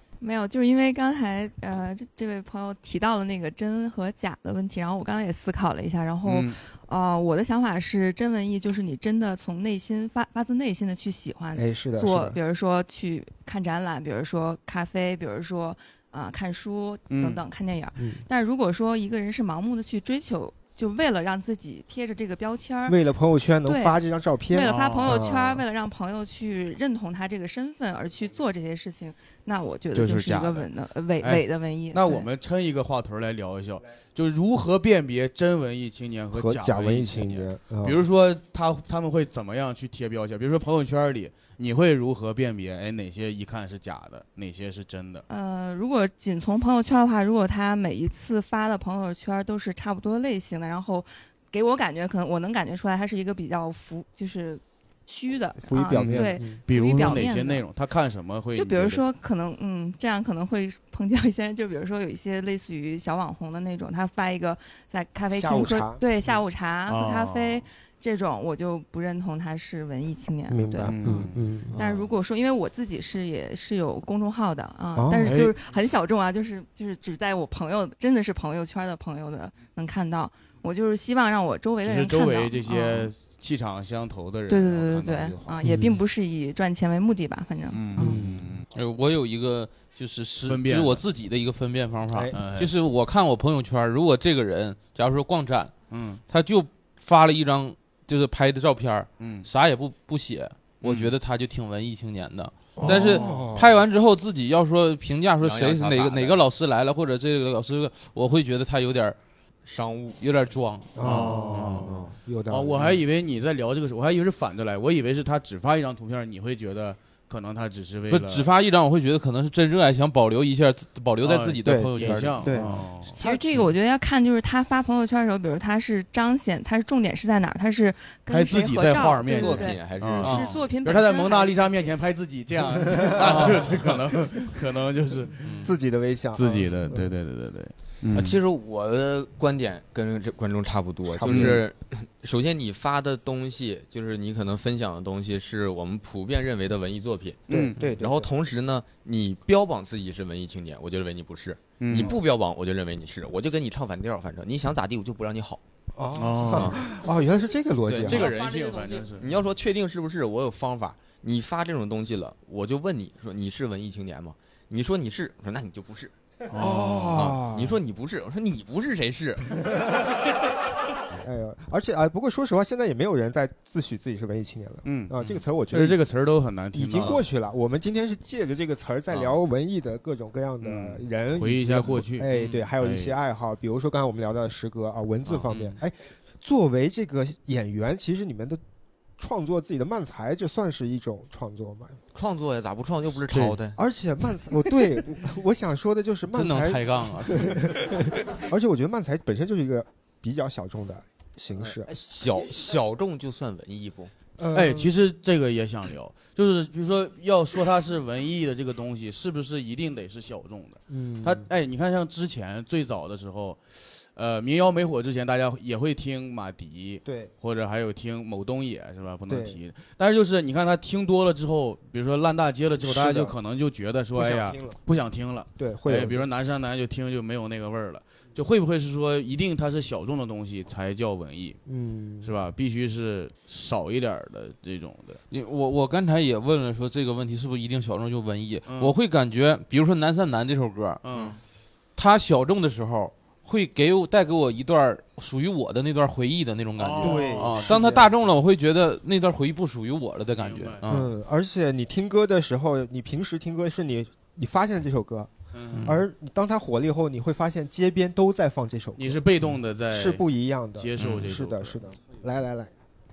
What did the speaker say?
没有，就是因为刚才呃这这位朋友提到了那个真和假的问题，然后我刚才也思考了一下，然后、嗯呃我的想法是真文艺就是你真的从内心发发自内心的去喜欢，哎是的是做的比如说去看展览，比如说咖啡，比如说啊、呃看书嗯等等、看电影。嗯但如果说一个人是盲目的去追求，就为了让自己贴着这个标签儿，为了朋友圈能对发这张照片为了发朋友圈儿，哦为了让朋友去认同他这个身份而去做这些事情，那我觉得就是一假个文的呃伪哎伪的文艺。那对我们抻一个话头来聊一下，就如何辨别真文艺青年和假假文艺艺青年年啊。比如说他他们会怎么样去贴标签？比如说朋友圈里，你会如何辨别？哎，哪些一看是假的，哪些是真的？呃，如果仅从朋友圈的话，如果他每一次发的朋友圈都是差不多类型的，然后给我感觉，可能我能感觉出来，他是一个比较浮，就是虚的，浮于表面嗯啊、对，比浮于如表说哪面些的内容？他看什么会？就你比如觉得说，可能嗯，这样可能会 抨击到一些人。就比如说，有一些类似于小网红的那种，他发一个在咖啡厅下午喝茶嗯对下午茶、喝咖哦啡这种，我就不认同他是文艺青年。明对白，嗯嗯。但哦如果说，因为我自己是也是有公众号的啊，哦但是就哎是很小众啊，就是就是只在我朋友真的是朋友圈的朋友的能看到。我就是希望让我周围只的是人看周到。围这嗯些气场相投的人，对对然后对看对到对就好啊，也嗯并不是以赚钱为目的吧，反正嗯，呃，我有一个就是是分就辨是我自己的一个分辨方法哎哎，就是我看我朋友圈，如果这个人假如说逛展，嗯，他就发了一张就是拍的照片，嗯啥也不不写，我觉得他就挺文艺青年的哦。但是拍完之后自己要说评价说谁洋洋洒洒哪个的哪个老师来了或者这个老师，我会觉得他有点儿商务，有点儿装哦，啊有道理哦，我还以为你在聊这个事，我还以为是反着来，我以为是他只发一张图片，你会觉得可能他只是为不了只发一张，我会觉得可能是真热爱，想保留一下，自保留在自己的啊朋友圈对影里像。对哦其实这个我觉得要看，就是他发朋友圈的时候，比如他是彰显，他是重点是在哪儿？他是拍跟自谁己合在照画面对对前对嗯啊是作品嗯比如本他身在还蒙娜是丽莎面前拍自己，这样， 啊那这这可嗯 能可能就是自己的微笑嗯自己的，对对对对对。啊，其实我的观点跟这观众差不多，差不就多是 首先你发的东西，就是你可能分享的东西，是我们普遍认为的文艺作品。对嗯对对然后同时呢，你标榜自己是文艺青年，我就认为你不是；嗯你不标榜，我就认为你是。我就跟你唱反调，反正你想咋地，我就不让你好。啊哦哦，原来是这个逻辑对啊。这个人性东反西正是你要说确定是不是，我有方法。你发这种东西了，我就问你说你是文艺青年吗？你说你是，我说那你就不是。哦啊你说你不是，我说你不是谁是？ 哎呦，而且啊，不过说实话，现在也没有人在自诩自己是文艺青年了。嗯啊，这个词儿我觉就得是这个词儿都很难听啊到已经过去了。我们今天是借着这个词儿在聊文艺的各种各样的人，嗯回忆一下过去哎，对，嗯还有一些哎嗯爱好，比如说刚才我们聊到的诗歌啊，文字方面。哎，作为这个演员，其实你们的创作自己的漫才，这算是一种创作吗？创作呀，咋不创又不是抄的？而且漫 哦才，我哦对 我我想说的就是漫才真能抬杠啊 而且我觉得漫才本身就是一个比较小众的形式。小小众就算文艺不？呃嗯哎，其实这个也想聊，就是比如说要说它是文艺的这个东西，是不是一定得是小众的？嗯它哎，你看像之前最早的时候，呃，民谣没火之前，大家也会听马迪，对，或者还有听某东野是吧？不能对提。但是就是你看他听多了之后，比如说烂大街了之后，是的大家就可能就觉得说，不哎想呀听了，不想听了。对会有哎，比如说南山南就听就没有那个味儿了，就会不会是说一定它是小众的东西才叫文艺？嗯，是吧？必须是少一点儿的这种的。你我我刚才也问了，说这个问题是不是一定小众就文艺？嗯我会感觉，比如说《南山南》这首歌，嗯，它小众的时候会给我带给我一段属于我的那段回忆的那种感觉。哦对啊是，当它这样大众了，我会觉得那段回忆不属于我了的感觉啊。嗯嗯，而且你听歌的时候，你平时听歌是你你发现这首歌，嗯而当它火了以后，你会发现街边都在放这首歌，你是被动的在是不一样的，接受这嗯首是的，是的。来来来，